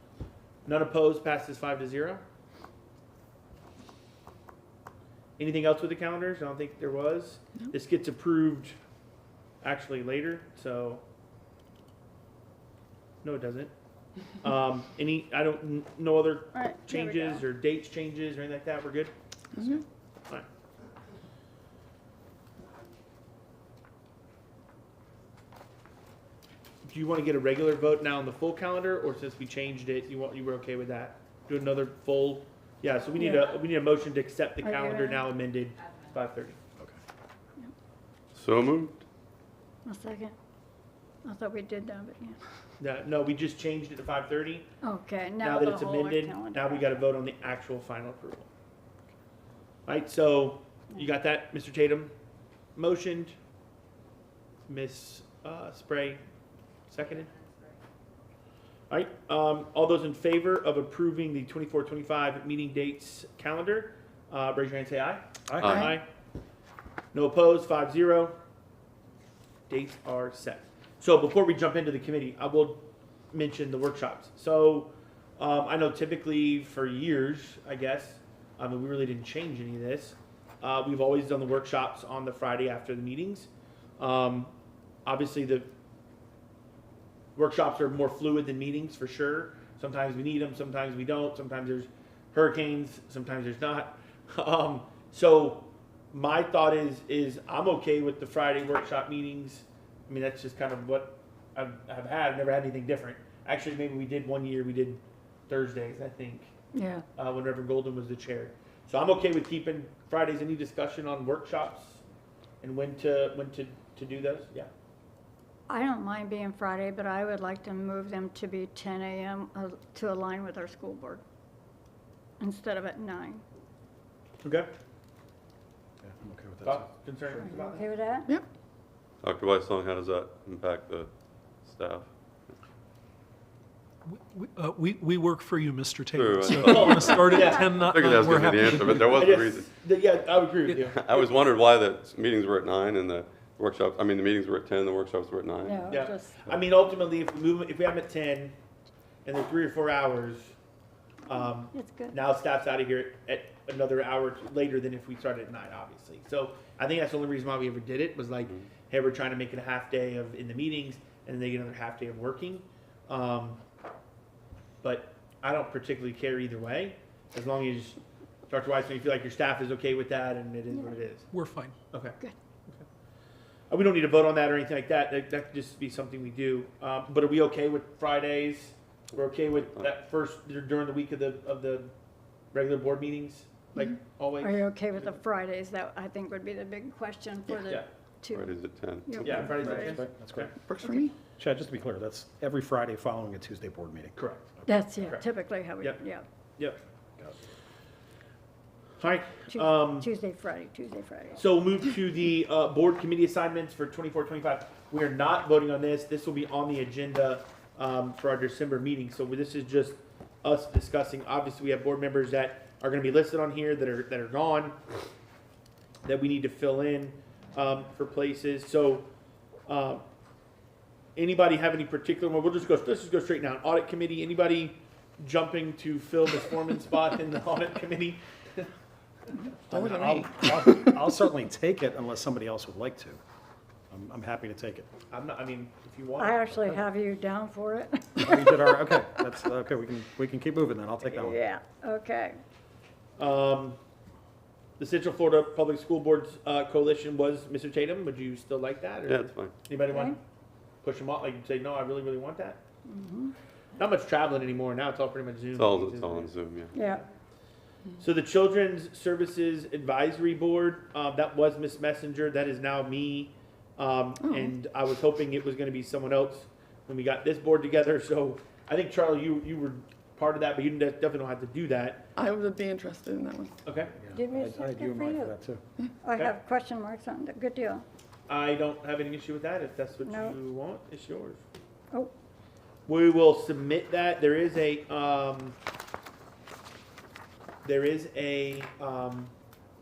None opposed, passes five to zero. Anything else with the calendars? I don't think there was. No. This gets approved actually later, so. No, it doesn't. Um, any, I don't, n- no other All right, there we go. Mm-hmm. changes or dates changes or anything like that? We're good? Mhm. All right. Do you want to get a regular vote now on the full calendar, or since we changed it, you want, you were okay with that? Do another full, yeah, so we need a, we need a motion to accept the Are you calendar ready? now amended, five thirty. So moved. A second. I thought we did that, but yeah. No, no, we just changed it to five thirty. Okay, Now now that the it's whole amended, calendar. now we gotta vote on the actual final approval. Alright, so you got that, Mr. Tatum? Motioned. Ms. uh, Spray, seconded. Alright, um, all those in favor of approving the 24-25 meeting dates calendar, uh, raise your hand, and say aye. Aye. No opposed, five zero. Dates are set. So before we jump into the committee, I will mention the workshops. So um, I know typically for years, I guess, I mean, we really didn't change any of this. Uh, we've always done the workshops on the Friday after the meetings. Um, obviously, the workshops are more fluid than meetings for sure. Sometimes we need them, sometimes we don't. Sometimes there's hurricanes, sometimes there's not. Um, so my thought is is I'm okay with the Friday workshop meetings. I mean that's just kind of what I've, I've had. I've never had anything different. Actually, maybe we did one year. We did Thursdays, I think, Yeah, uh, when Reverend Golden was the chair. So I'm okay with keeping Fridays. Any discussion on workshops and when to when to to do those? Yeah. I don't mind being Friday, but I would like to move them to be ten AM uh, to align with our school board instead of at nine. Okay. Yeah, I'm okay with that. Thoughts, concerns Are you about that? okay with that? Yep. Dr. Weissong, how does that impact the staff? We- uh, We, we work for you, Mr. Taylor. Sure, So if I- you want to start Yeah. at 10, I not figured that 9, was Uh, we're gonna be the happy. answer, but there was I a just- reason. th- yeah, I would agree with you. I always wondered why the meetings were at nine and the workshops, I mean, the meetings were at ten, the workshops were at nine. No, Yeah. just, I mean, ultimately, if we move, if we have them at ten, and they're three or four hours, um, it's good. now staff's out of here at another hour later than if we started at nine, obviously. So I think that's the only reason why we ever did it was like, Mm-hmm. hey, we're trying to make it a half day of in the meetings, and then they get another half day of working. Um, but I don't particularly care either way, as long as Dr. Weissman, you feel like your staff is okay with that, and it is what it is. We're fine. Okay. Good. Okay. Uh, We don't need to vote on that or anything like that. That, that could just be something we do. Um, but are we okay with Fridays? We're okay with that first during the week of the of the regular board meetings, like always. Mm-hmm. Are you okay with the Fridays? That, I think, would be the big question for Yeah. the two. Fridays at ten. Yeah. Yeah, Fridays. That's Fridays. great, That's great. Works for me. Chad, just to be clear, that's every Friday following a Tuesday board meeting. Correct. That's, yeah, Correct. typically how we, Yep. yeah. Yep. Got it. All right. Tues- Um, Tuesday, Friday, Tuesday, Friday. So we'll move to the uh, board committee assignments for 24-25. We are not voting on this. This will be on the agenda um, for our December meeting. So this is just us discussing. Obviously, we have board members that are going to be listed on here that are that are gone that we need to fill in um, for places. So uh, anybody have any particular one? We'll just go. Let's just go straight now. Audit committee. Anybody jumping to fill Ms. Foreman's spot in the audit committee? I mean, I'll- I'll I'll certainly take it unless somebody else would like to. I'm, I'm happy to take it. I'm not. I mean, if you want. I actually have you down for it. We did our, okay, that's, okay, we can, we can keep moving then, I'll take that one. Yeah, okay. Um, the Central Florida Public School Boards uh, Coalition was Mr. Tatum. Would you still like that? Or Yeah, it's fine. Anybody want Okay. to push him off? Like say, no, I really, really want that. Mm-hmm. Not much traveling anymore. Now it's all pretty much Zoom. It's all, it's all on Zoom, yeah. Yeah, So the Children's Services Advisory Board, uh, that was Miss Messenger. That is now me. Um, Oh. And I was hoping it was going to be someone else when we got this board together. So I think Charlie, you you were part of that, but you didn't- definitely don't have to do that. I would be interested in that one. Okay. Give me a I- I second do for mine you. for that too. I Okay. have question marks on it. Good deal. I don't have any issue with that. If that's what No. you want, it's yours. Oh. We will submit that. There is a, um, there is a, um,